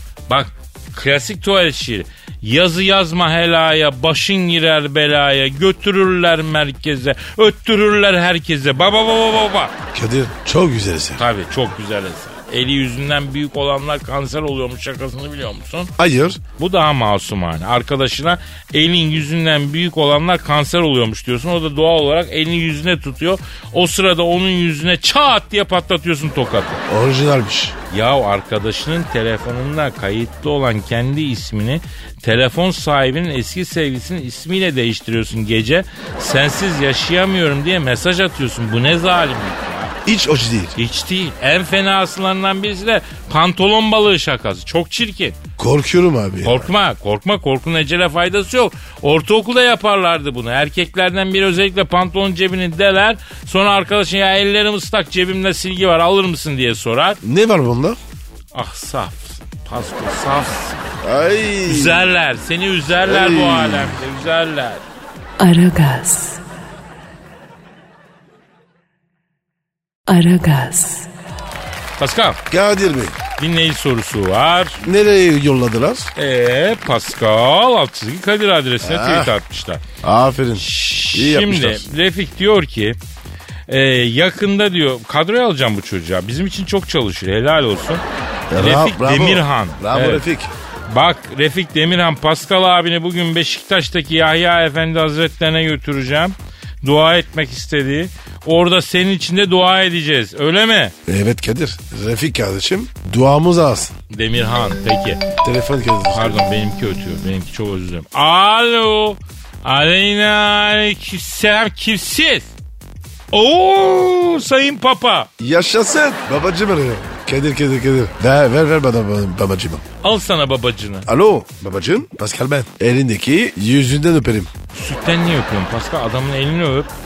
Bak klasik tuvalet şiiri. Yazı yazma helaya, başın girer belaya, götürürler merkeze, öttürürler herkese. Baba baba baba. Kadir çok güzel eser. Tabii çok güzel eser. Eli yüzünden büyük olanlar kanser oluyormuş şakasını biliyor musun? Hayır. Bu daha masumane. Arkadaşına elin yüzünden büyük olanlar kanser oluyormuş diyorsun. O da doğal olarak elini yüzüne tutuyor. O sırada onun yüzüne çat diye patlatıyorsun tokatı. Orijinalmiş. Ya arkadaşının telefonunda kayıtlı olan kendi ismini telefon sahibinin eski sevgilisinin ismiyle değiştiriyorsun gece. Sensiz yaşayamıyorum diye mesaj atıyorsun. Bu ne zalimlik ya. Hiç hoş değil. Hiç değil. En fena asılandan birisi de pantolon balığı şakası. Çok çirkin. Korkuyorum abi. Korkma korkma korkunun ecele faydası yok. Ortaokulda yaparlardı bunu. Erkeklerden biri özellikle pantolon cebini deler. Sonra arkadaşın ya ellerim ıslak cebimde silgi var alır mısın diye sorar. ne var bunda? Ah safsın. Pasko safsın. Ay. Üzerler. Seni üzerler bu Ay. alemde. Üzerler. Aragaz. Aragaz. Pascal Kadir Bey dinleyici sorusu var. nereye yolladılar? Eee Pascal alt çizgi Kadir adresine tweet atmışlar. Aferin. İyi Şimdi yapmışlar. Refik diyor ki e, yakında diyor kadroya alacağım bu çocuğa. Bizim için çok çalışıyor helal olsun. Bra- Refik bravo. Demirhan. Bravo Evet. Refik. Bak Refik Demirhan Pascal abini bugün Beşiktaş'taki Yahya Efendi Hazretlerine götüreceğim. Dua etmek istediği. Orada senin için de dua edeceğiz. Öyle mi? Evet Kadir. Refik kardeşim duamız alsın. Demirhan peki. Telefon Kadir. Pardon benimki ötüyor. Benimki çok özür dilerim. Alo. Aleyna aleykümselam kimsiz? Oo sayın papa. Yaşasın. Babacım arıyor. Kadir Kadir Kadir. Ver ver ver bana bana- babacığım. Al sana babacını. Alo babacığım. Pascal ben. Elindeki yüzünden öperim. Sütten niye öpüyorsun Pascal? Adamın elini öp.